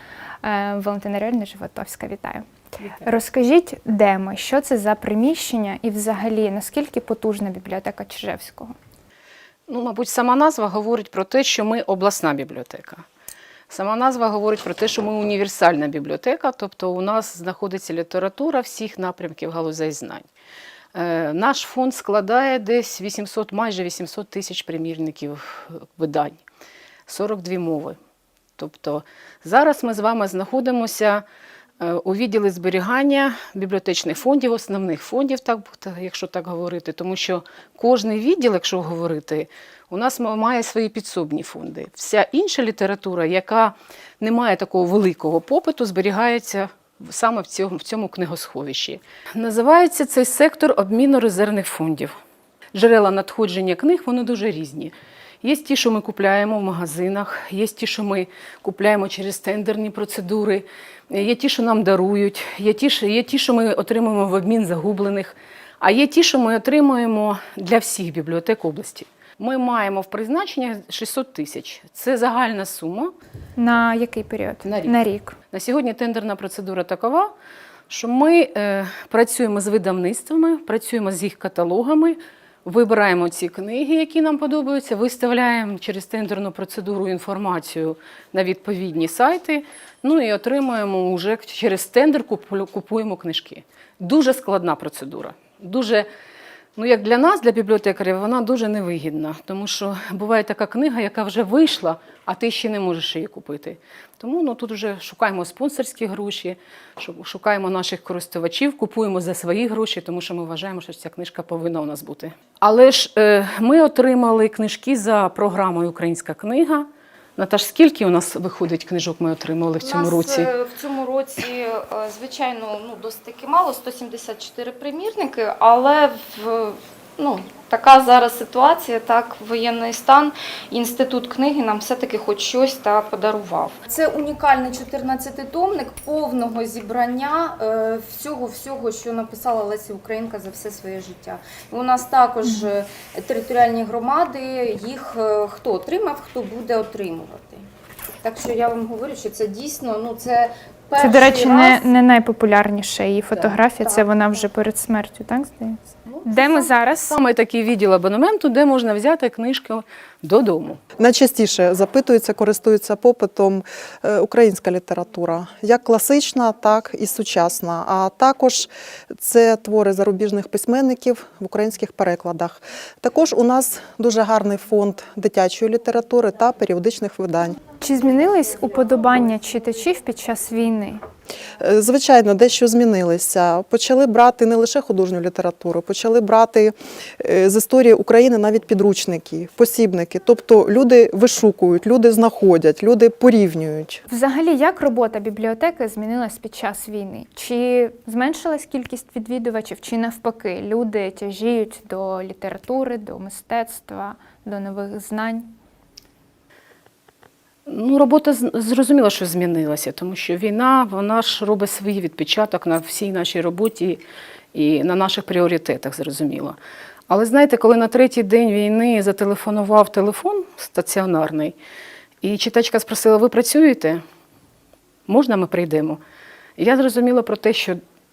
е, Валентина Рельна Животовська. Вітаю. Розкажіть, де ми, що це за приміщення і взагалі наскільки потужна бібліотека Чижевського? Ну, мабуть, сама назва говорить про те, що ми обласна бібліотека. Сама назва говорить про те, що ми універсальна бібліотека, тобто у нас знаходиться література всіх напрямків галузей знань. Е, Наш фонд складає десь 800, майже 800 тисяч примірників е, видань, 42 мови. Тобто зараз ми з вами знаходимося у відділі зберігання бібліотечних фондів, основних фондів, так, якщо так говорити, тому що кожний відділ, якщо говорити, у нас має свої підсобні фонди. Вся інша література, яка не має такого великого попиту, зберігається саме в цьому, в цьому книгосховищі. Називається цей сектор обміну резервних фондів. Джерела надходження книг вони дуже різні. Є ті, що ми купляємо в магазинах, є ті, що ми купляємо через тендерні процедури, є ті, що нам дарують, є ті, що, є ті, що ми отримуємо в обмін загублених, а є ті, що ми отримуємо для всіх бібліотек області. Ми маємо в призначенні 600 тисяч. Це загальна сума. На який період? На рік. На рік. На сьогодні тендерна процедура такова, що ми е, працюємо з видавництвами, працюємо з їх каталогами, вибираємо ці книги, які нам подобаються, виставляємо через тендерну процедуру інформацію на відповідні сайти. Ну і отримуємо вже через тендер купуємо книжки. Дуже складна процедура. Дуже Ну, як для нас, для бібліотекарів, вона дуже невигідна, тому що буває така книга, яка вже вийшла, а ти ще не можеш її купити. Тому ну, тут вже шукаємо спонсорські гроші, шукаємо наших користувачів, купуємо за свої гроші, тому що ми вважаємо, що ця книжка повинна у нас бути. Але ж е, ми отримали книжки за програмою Українська книга. Наташ, скільки у нас виходить книжок ми отримали в цьому У нас році? е, в цьому році, е, звичайно, ну досить таки мало, 174 примірники, але в ну така зараз ситуація, так воєнний стан. Інститут книги нам все-таки хоч щось та подарував. Це унікальний 14-томник повного зібрання е, всього, всього, що написала Леся Українка за все своє життя. І у нас також е, територіальні громади, їх е, хто отримав, хто буде отримувати. Так що я вам говорю, що це дійсно, ну це Це, до речі, не, раз. не найпопулярніша її фотографія. так, це вона так. вже перед смертю, так здається? Де ми зараз? Саме такий відділ абонементу, де можна взяти книжку додому. Найчастіше запитується, користується попитом е, українська література, як класична, так і сучасна. А також це твори зарубіжних письменників в українських перекладах. Також у нас дуже гарний фонд дитячої літератури та періодичних видань. Чи змінились уподобання читачів під час війни? Е, Звичайно, дещо змінилися. Почали брати не лише художню літературу, почали брати е, з історії України навіть підручники, посібники. Тобто люди вишукують, люди знаходять, люди порівнюють. Взагалі, як робота бібліотеки змінилась під час війни? Чи зменшилась кількість відвідувачів, чи навпаки, люди тяжіють до літератури, до мистецтва, до нових знань? Ну, робота з- зрозуміло, що змінилася, тому що війна вона ж робить свій відпечаток на всій нашій роботі і на наших пріоритетах, зрозуміло. Але знаєте, коли на третій день війни зателефонував телефон стаціонарний, і читачка спросила: ви працюєте? Можна ми прийдемо? І я зрозуміла про те, що